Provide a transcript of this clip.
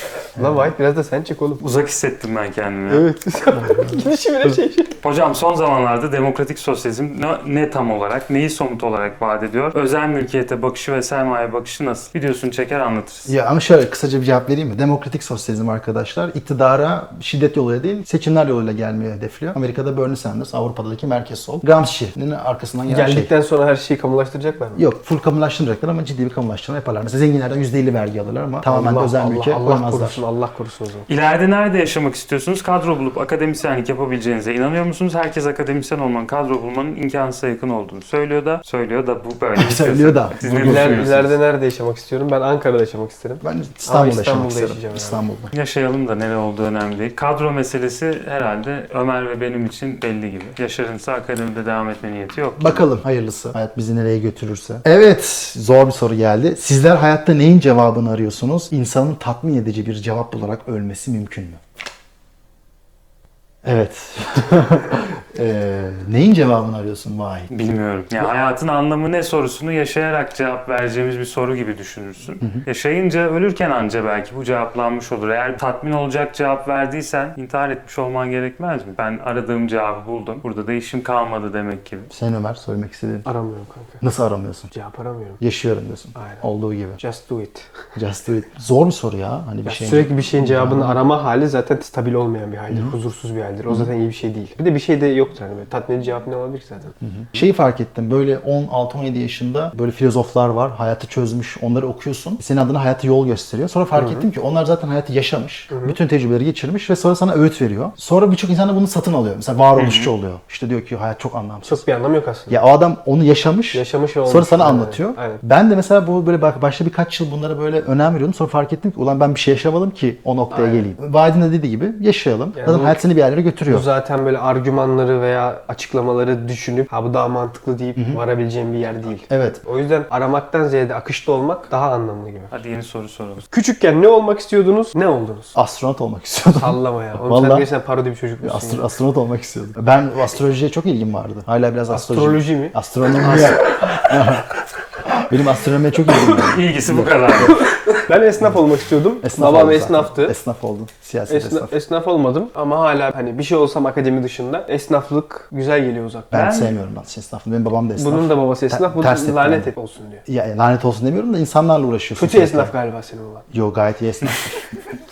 Lan Vahit biraz da sen çık oğlum. Uzak hissettim ben kendimi. Evet. Gidişi bile şey. Hocam son zamanlarda demokratik sosyalizm ne, ne tam olarak, neyi somut olarak vaat ediyor? Özel mülkiyete bakışı ve sermaye bakışı nasıl? Videosunu çeker anlatırız. Ya ama şöyle kısaca bir cevap vereyim mi? Demokratik sosyalizm arkadaşlar iktidara şiddet yoluyla değil seçimler yoluyla gelmeyi hedefliyor. Amerika'da Bernie Sanders, Avrupa'daki merkez sol. Gramsci'nin arkasından gelen şey. Geldikten sonra her şeyi kamulaştıracaklar mı? Yok full kamulaştıracaklar ama ciddi bir kamulaştırma yaparlar. Mesela zenginlerden %50 vergi alırlar ama tamamen de özel mülke Allah, Allah koymazlar. korusun, Allah korusun o zaman. İleride nerede yaşamak istiyorsunuz? Kadro bulup akademisyenlik yapabileceğinize inanıyor musunuz? Herkes akademisyen olmanın, kadro bulmanın imkansıza yakın olduğunu söylüyor da, söylüyor da bu böyle. Söylüyor da. Siz ne İler, düşünüyorsunuz? ileride nerede yaşamak istiyorum? Ben Ankara'da yaşamak isterim. Ben İstanbul'da yaşamak İstanbul'da isterim. yaşayacağım yani. İstanbul'da. Yaşayalım da neler olduğu önemli değil. Kadro meselesi herhalde Ömer ve benim için belli gibi. Yaşar'ın ise akademide devam etme niyeti yok. Bakalım hayırlısı. Hayat bizi nereye götürürse. Evet zor bir soru geldi. Sizler hayatta neyin cevabını arıyorsunuz? İnsanın tatmin edici bir cevap olarak ölmesi mümkün mü? Evet. Ee, neyin cevabını arıyorsun Vay? Bilmiyorum. Ya hayatın anlamı ne sorusunu yaşayarak cevap vereceğimiz bir soru gibi düşünürsün. Yaşayınca ölürken anca belki bu cevaplanmış olur. Eğer tatmin olacak cevap verdiysen intihar etmiş olman gerekmez mi? Ben aradığım cevabı buldum. Burada da işim kalmadı demek gibi. Sen Ömer söylemek istediğin. Aramıyorum kanka. Nasıl aramıyorsun? Cevap aramıyorum. Yaşıyorum diyorsun. Aynen. Olduğu gibi. Just do it. Just do it. Zor bir soru ya. Hani bir Ya şey. sürekli bir şeyin cevabını arama hali zaten stabil olmayan bir haldir. Huzursuz bir haldir. O zaten iyi bir şey değil. Bir de bir şeyde yok yoktur. Hani böyle tatmin edici cevap ne olabilir ki zaten? Şeyi fark ettim böyle 16-17 yaşında böyle filozoflar var. Hayatı çözmüş. Onları okuyorsun. Senin adına hayatı yol gösteriyor. Sonra fark ettim ki onlar zaten hayatı yaşamış. Bütün tecrübeleri geçirmiş ve sonra sana öğüt veriyor. Sonra birçok insan da bunu satın alıyor. Mesela varoluşçu oluyor. İşte diyor ki hayat çok anlamsız. Çok bir anlamı yok aslında. Ya o adam onu yaşamış. Yaşamış ve Sonra olmuş. sana Aynen, anlatıyor. aynen. Ben de mesela bu böyle bak başta birkaç yıl bunlara böyle önem veriyordum. Sonra fark ettim ki ulan ben bir şey yaşamadım ki o noktaya geleyim. Vaadin de dediği gibi yaşayalım. Yani Zaten bu- hayat seni bir yerlere Bu götürüyor. zaten böyle argümanları veya açıklamaları düşünüp ha bu daha mantıklı deyip varabileceğim bir yer değil. Evet. O yüzden aramaktan ziyade akışta olmak daha anlamlı gibi. Hadi yeni soru soralım. Küçükken ne olmak istiyordunuz? Ne oldunuz? Astronot olmak istiyordum. Sallama ya. Oğlum Vallahi- sen gerçekten parodi bir çocukmuşsun. Astro- ya. astronot olmak istiyordum. Ben astrolojiye çok ilgim vardı. Hala biraz astroloji. Astroloji mi? Astronomi. Benim astronomiye çok ilgim var. İlgisi bu kadar. Ben esnaf olmak istiyordum. Babam oldum zaten. esnaftı. Esnaf oldum. Siyaset Esna- esnaf. esnaf olmadım ama hala hani bir şey olsam akademi dışında esnaflık güzel geliyor uzaktan. Ben, Ben- sevmiyorum ben esnafı. Benim babam da esnaf. Bunun da babası esnaf, bu ters ettim lanet ben. et olsun diyor. Ya, e, lanet olsun demiyorum da insanlarla uğraşıyorsun. Kötü sürekli. esnaf galiba senin olan. Yo gayet iyi esnaf.